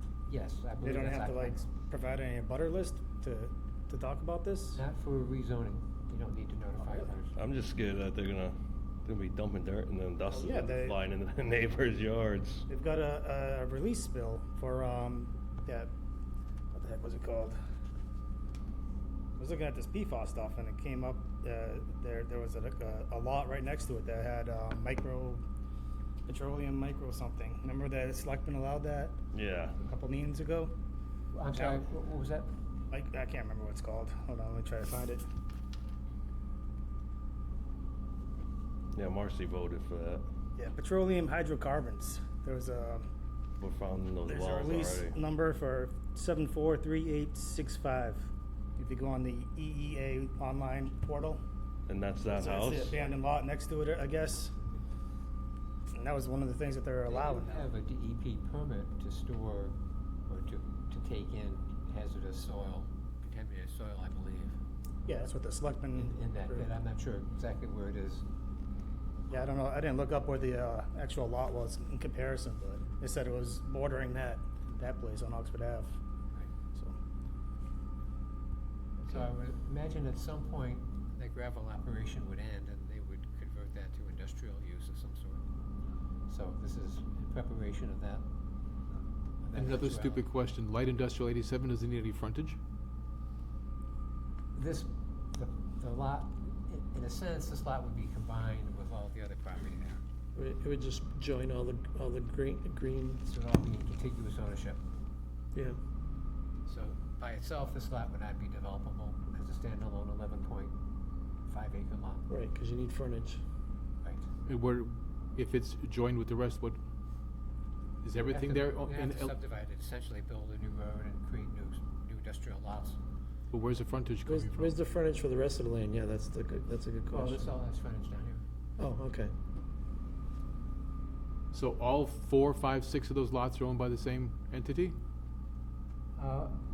Yes, I They believe don't that's have to like occupied. provide any butter list to, to talk about this? Not for rezoning, you don't need to notify really? others. I'm just scared that they're gonna, they're gonna be dumping dirt and then dust is Yeah, gonna they- be flying into the neighbors' yards. They've got a, a release bill for, um, that, what the heck was it called? I was looking at this PFAS stuff and it came up, uh, there, there was a, a lot right next to it that had, uh, micro, petroleum micro something. Remember that selectmen allowed that Yeah, a couple meetings ago? I'm sorry, wh- what was that? I, I can't remember what it's called. Hold on, let me try to find it. yeah, Marcy voted for that. Yeah, petroleum hydrocarbons. There was a, We're found in those there's wells a release already. number for seven four three eight six five. If you go on the EEA online portal. And that's that so that's house? the abandoned lot next to it, I guess. And that was one of the things that they were allowing. They do have a DEP permit to store or to, to take in hazardous soil, contaminated soil, I believe, Yeah, that's what the selectmen. in, in that bit. I'm not sure exactly where it is. Yeah, I don't know. I didn't look up where the uh, actual lot was in comparison, but they said it was bordering that, that place on Oxford Ave. So, So I would imagine at some point, that gravel operation would end and they would convert that to industrial use of some sort. So this is in preparation of that. of that Another stupid eventuality. question, light industrial eighty-seven doesn't need any frontage? This, the, the lot, i- in a sense, this lot would be combined with all the other property there. It would- it would just join all the, all the green, green, This would all be in contiguous ownership. yeah. So by itself, this lot would not be developable as a standalone eleven point five acre lot. Right, because you need frontage. Right. And where, if it's joined with the rest, what, is everything there? Oh, You and- have to subdivide it, essentially build a new road and create new, new industrial lots. But where's the frontage Where's, coming from? where's the frontage for the rest of the land? Yeah, that's the good, that's a good Well, Oh, this question. all has frontage down here. Oh, okay. So all four, five, six of those lots are owned by the same entity? Uh,